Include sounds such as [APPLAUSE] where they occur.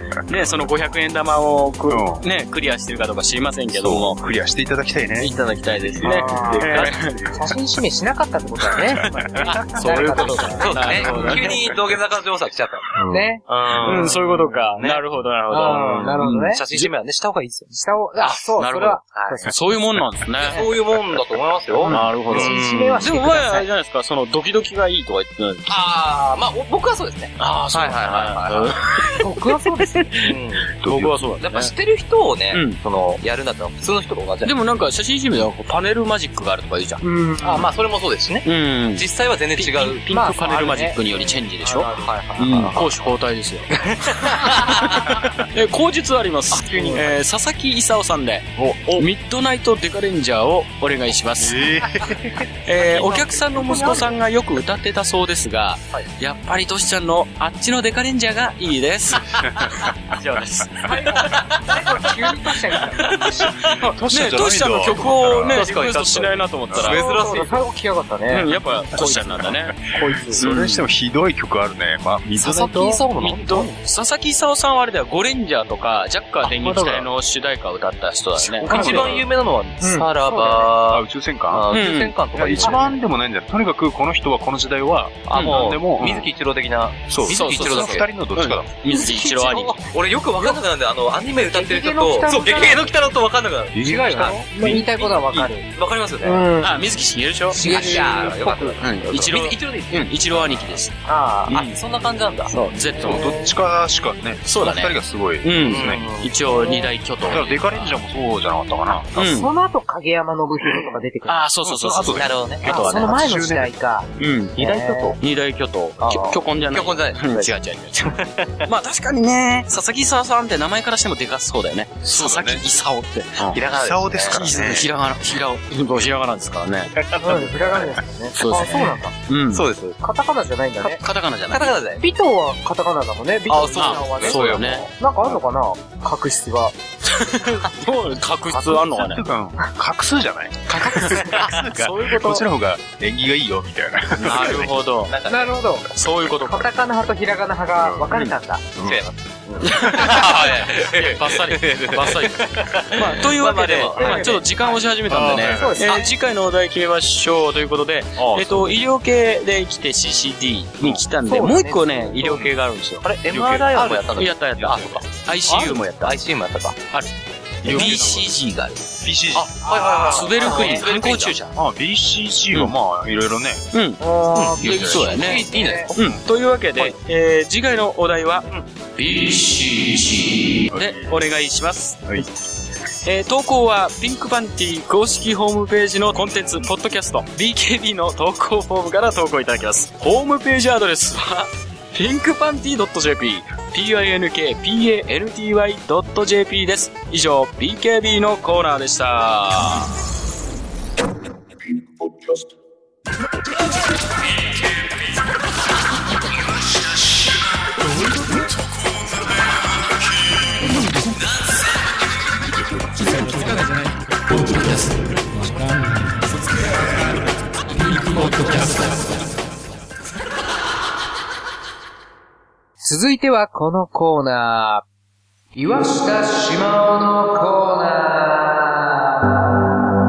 ね、その500円玉をく、うね、クリアしてるかどうか知りませんけども、クリアしていただきたいねいただきたいですね。あー写真指名しなかったってことだね。そういうことか。そうだねなるほど。急に道下坂の上手来ちゃった。ね。う、うんそういうことか。ねなるほど、なるほあーど。なるほどね。写真締めはね、した方がいいですよ。下を、あ、そう、なるほどそれは。はい。そういうもんなんですね。そういうもんだと思いますよ。なるほど。写真指名はしでてくも、だ前あされい。じゃないですか、そのドキドキがいいとか言ってないあー、まあ、お僕はそうですね。ああ、そうはいはいは僕はそうですよ。いはい。僕はそうやだっぱね知。ってる人をね、うんその、やるんだったら普通の人の方がじゃでもなんか、写真集ではパネルマジックがあるとか言うじゃん。うん。あ、あ、まあそれもそうですしね。うん。実際は全然違う。ピンクパネルマジックによりチェンジでしょはいはいうんは、攻守交代ですよ。え、後日あります。えー、佐々木勲さんで、ミッドナイトデカレンジャーをお願いします。ええー、お客さんの息子さんがよく歌ってたそうですが、やっぱりトシちゃんのあっちのデカレンジャーがいい [LAUGHS] です。以上です。ね、急に確かに。 [LAUGHS] トトシちゃんの曲をね、リ確かクにエストしないなと思ったら、珍しい。最後来やがったうね。ん、やっぱトシちゃんなんだね。それにしてもひどい曲あるねまあ水佐々木さんもミッド、佐々木勲さんはあれだよ、ゴレンジャーとか、ジャッカー電撃隊の主題歌を歌った人だね。一番有名なのは、さらあば、宇宙戦あ艦宇宙戦艦といかやいう一、番でもないんじゃないとにかくこの人はこの時代はあ、も何でもう、水木一郎的な、そう水木一郎だっけ二人のどっちかだもん水木一郎兄貴。俺よくわかんなくなるんだよ、あの、アニメ歌ってる人激励の鬼と、太郎そう、激励の鬼太郎とわかんなくなる。違うよまあ言いたいことはわかる。わかりますよね。ん。あ、水木しげるでしょしげるあよかった。うん。一郎水木、一郎でいいですうね。ん、一郎兄貴です。あうんあ、そんな感じなんだ。そう、Z そうどっちかしかねそうだねこの二人がすごいうんね。一応、二大巨頭だ。からデカレンジャーもそうじゃなかったかな。うん。その後、影山信弘とか出てくる。ああ、そうそうそうそう。なるほどね。あとはあそねの、前の時代か。うん。二大巨頭。二大巨頭。あーきょ巨根じゃない。巨根じゃないうん違う違う違う。 [LAUGHS] まあ確かにね、佐々木勲さんって名前からしてもでかそうだよね。そう佐だね々木勲って。ひらがなですね久男ですからね。ひらがな、ひら、うんひらがなですからね。うん、ひらがなですよね。そうですねあ、そうなんだ。うん。そうです。カタカナじゃないんだね。カタカナじゃなカい。タカナじゃない。ビトはカタカナだもんね。ビトあそうさんはね。そうよね。なんかあんのかな確執は。もう確執あんのかね。うん。画数じゃないそういうここっちと。の方が縁起がいいよ、みたいな。 [LAUGHS] なるほど。なるほど。そういうことか。 [LAUGHS] カタカナ派とひらがな派が分かれたんだ。違います。バッサリ。バッサリ。まあ、というわけで、まあまあでもまあちょっと時間を押し始めたんでねあーそうで、すえねー次回のお題決めましょうということで、えっと、医療系で来て CCD に来たんで、うんもう一個ね、医療系があるんですよ。あれ ?MRI もやったのやったやったあ、。そうか。 ICU もやった。 ICU もやったか。 BCG がある。 BCG。はいはいは滑い。る国、滑観る国光注射。あ、BCG はまあ、いろいろね。うん。あーできそうだよね。いいんじゃないですかうん。というわけで、えー次回のお題は、BCG でお願いします。はい。えー投稿は、ピンクパンティ公式ホームページのコンテンツ、ポッドキャスト、BKB の投稿フォームから投稿いただけます。ホームページアドレスは、pinkpanty.jp、p-i-n-k-p-a-n-t-y.jp です。以上、BKB のコーナーでした。 Reading about just. あ続いてはこのコーナー。岩下しまおのコーナー。